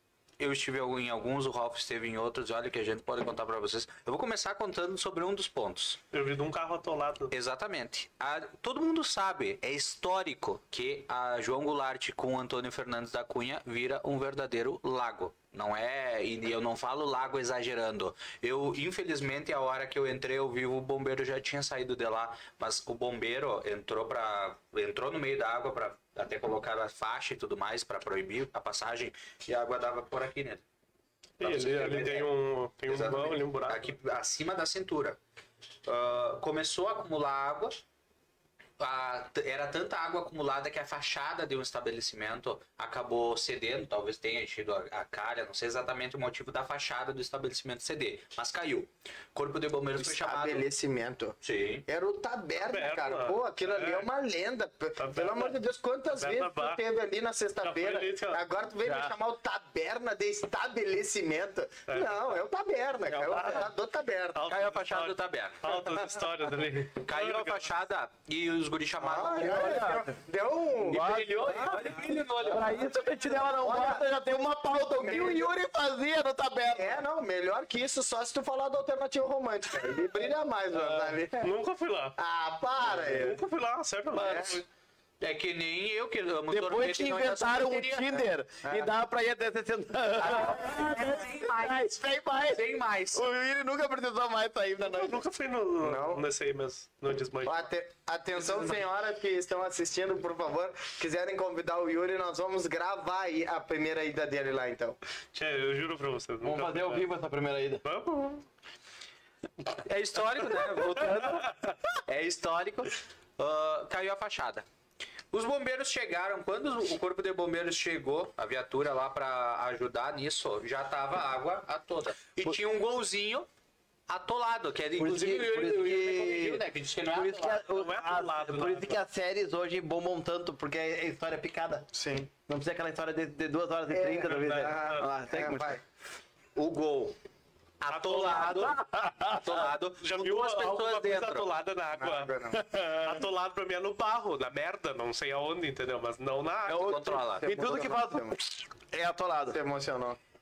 eu estive em alguns, o Ralph esteve em outros. Olha o que a gente pode contar pra vocês. Eu vou começar contando sobre um dos pontos. Eu vi de um Tá carro atolado. Exatamente. A- todo mundo sabe, é histórico que a João Goulart com o Antônio Fernandes da Cunha vira um verdadeiro lago. Não é, e eu não falo lago exagerando. Eu, infelizmente, a hora que eu entrei ao vivo, o bombeiro já tinha saído de lá, mas o bombeiro entrou para entrou no meio da água para até colocar a faixa e tudo mais para proibir a passagem e a água dava por aqui, né? Ih, Ali, ali tem um, tem um Exatamente. vão, ali um buraco. Aqui acima da cintura. Ah, começou a acumular água. A- t- era tanta água acumulada que a fachada de um estabelecimento acabou cedendo. Talvez tenha enchido a, a calha, não sei exatamente o motivo da fachada do estabelecimento ceder, mas caiu. Corpo de Bombeiros foi chamado. Estabelecimento. Sim. Era o taberna, Taberna. cara. Pô, aquilo ali É. é uma lenda. P- Taberna. Pelo amor de Deus, quantas Taberna vezes Bar. tu teve ali na sexta-feira? Já foi ali, ó. Agora tu veio me chamar o taberna de estabelecimento. Não, é o taberna, cara. É o bar. taberna do taberna. Altas Caiu a fachada do histórias- taberna. Altas histórias ali. Caiu a fachada e os guri chamaram. Deu um. Brilhou, hein? Olha o brilho no olho. Pra isso, a gente dela não gosta, já tem uma um pauta. O que o É. Yuri fazia no tabela? É, não, melhor que isso, só se tu falar do alternativo romântico. Ele brilha mais, mano. Ah. tá ali. Nunca fui lá. Ah, para! aí. Nunca fui lá, certo? Mas... É que nem eu que amo Depois que é assim inventaram o Tinder e dava pra ir até 60 anos. Mas Tem mais. Tem mais. O Yuri nunca precisou mais sair né? pra Eu nós. nunca fui no, Não? nesse aí mesmo, no desmanche. Ate- Atenção, senhoras que estão assistindo, por favor, quiserem convidar o Yuri, nós vamos gravar aí a primeira ida dele lá, então. Tchê, eu juro pra vocês. Vamos nunca fazer fui ao lá. vivo essa primeira ida. Vamos. É histórico, né? Voltando. É histórico. Ah, caiu a fachada. Os bombeiros chegaram. Quando o corpo de bombeiros chegou, a viatura lá pra ajudar nisso, já tava água a toda. E tinha um golzinho atolado, que é inclusive que- o Yuri- por isso o Yuri que- corrigiu, né? Que disse que não é Por isso que, a- Não é a- atolado, por né? isso que as séries hoje bombam tanto, porque é história picada. Sim. Não precisa aquela história de, de duas horas e trinta, é, talvez. Ah, Ah, tem que mostrar. vai. é- o gol Tá atolado, atolado, Já com viu duas alguma pessoas coisa dentro. atolada na água? água, Atolado pra mim é no barro, na merda, não sei aonde, entendeu? Mas não na água. Controla. E tudo que faz é atolado. Se emocionou.